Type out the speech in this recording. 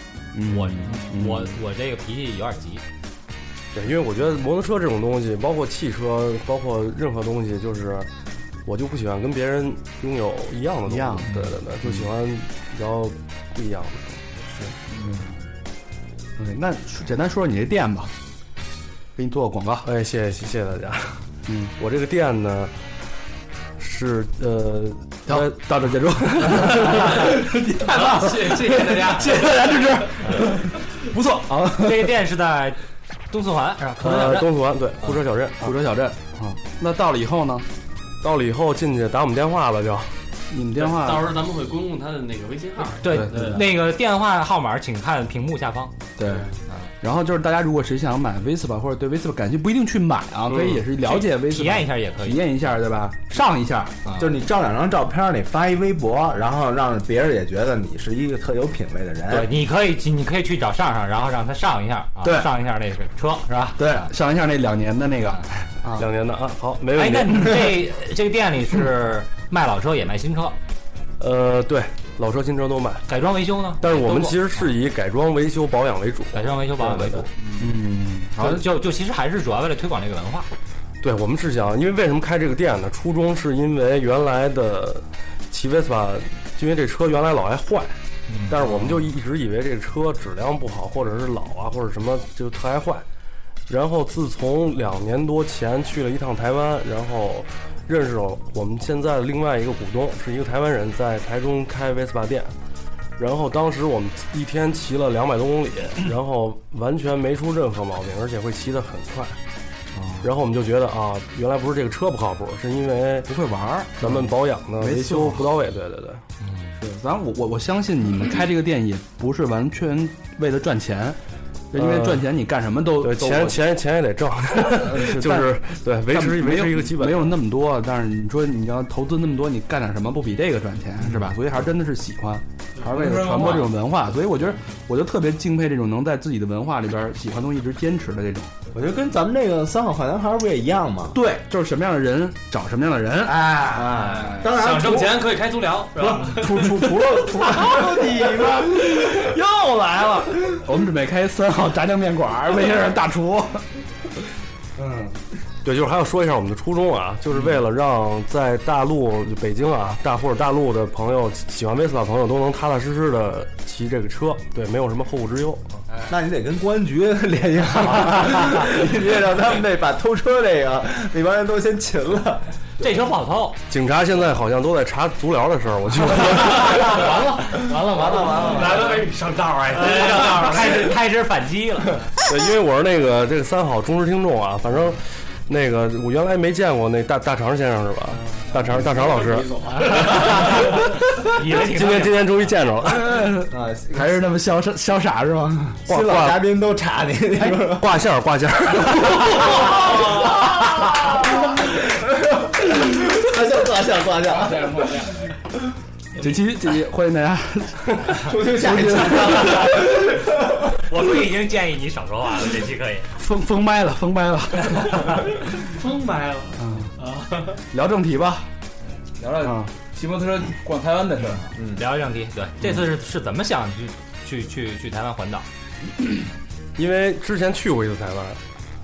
嗯我嗯我我这个脾气有点急，对，因为我觉得摩托车这种东西，包括汽车，包括任何东西，就是我就不喜欢跟别人拥有一样的东西。一样嗯对对对，就喜欢比较不一样的。 OK，那嗯简单说说你这店吧，给你做个广告。哎，谢谢谢谢大家。嗯，我这个店呢是呃，好，到这结 束。好谢谢谢 大家，谢谢。不错啊，这个店是在东四环是吧？可能有呃点东四环对库车小镇。古城小镇啊。那到了以后呢，到了以后进去打我们电话吧，啊就你们电到话时候咱们会公布他的那个微信号。对对对，那个电话号码请看屏幕下方。对。啊然后就是大家如果谁想买 Vespa 或者对 Vespa 感兴趣，不一定去买啊，可以也是了解 Vespa，体验一下也可体以。验一下，对吧？上一下，就是你照两张照片，你发一微博，然后让别人也觉得你是一个特有品位的对，哎人。你可以去，你可以去找上上，然后让他上一下啊，对上一下那个车是吧？对，上一下那两年的那个，啊两年的啊，好，没哎问，那题。你这这个店里是卖老车也卖新车，呃，对，老车新车都卖，改装维修呢？但是我们都做其实是以改装、维修、保养为主。改装维修保养为主对，嗯，好就，就就其实还是主要为了推广这个文化。对，我们是想，因为为什么开这个店呢？初衷是因为原来的骑 Vespa，因为这车原来老爱坏，嗯但是我们就一直以为这个车质量不好，或者是老啊，或者什么就特爱坏。然后自从两年多前去了一趟台湾，然后认识了我们现在的另外一个股东，是一个台湾人，在台中开 Vespa 店。然后当时我们一天骑了两百多公里，然后完全没出任何毛病，而且会骑得很快。然后我们就觉得啊，原来不是这个车不靠谱，是因为不会玩儿，咱们保养呢、没维错修不到位。对对对，对，咱我我我相信你们开这个店也不是完全为了赚钱，就因为呃赚钱你干什么都对都呃钱钱钱也得 挣，就是对维但持没维有持一个基本没。有那么多，但是你说你要投资那么多，你干点什么不比这个赚钱是吧？嗯所以还是真的是喜欢，还是为了传播这种文化。所以我觉得，我就特别敬佩这种能在自己的文化里边喜欢东西一直坚持的这种。我觉得跟咱们这个三哦好坏男孩不也一样吗？对，就是什么样的人找什么样的人。哎，当然想除挣钱可以开足疗，是吧？除除除了除了你们又来了，我们准备开三号炸酱面馆儿，魏先生 大厨。对，就是还要说一下我们的初衷啊，就是为了让在大陆、北京啊，大或者大陆的朋友喜欢 Vespa 的朋友都能踏踏实实的骑这个车，对，没有什么后顾之忧。那你得跟公安局联系 好，你得让他们那把偷车这个那帮人都先擒了。这车不好偷，警察现在好像都在查足疗的事儿，我觉得完了完了完了完了，来了，哎上道哎，真上道开始开始反击 了。对，因为我是那个这个三好忠实听众啊，反正那个我原来没见过那大大肠先生是吧？大肠大肠老师，以为挺今天今天终于见着了。啊，还是那么潇洒潇洒是吗？新老嘉宾都查你，你说挂线儿挂线儿，挂相挂相挂相，这期这期欢迎大家，收听下一期。我们已经建议你少说话了，这期可以。封封麦了，封 麦了，嗯风埋了。啊聊正题吧。聊聊啊，骑摩托车逛台湾的事儿。聊正题，对，这次是是怎么想去去去去台湾环岛？因为之前去过一次台湾，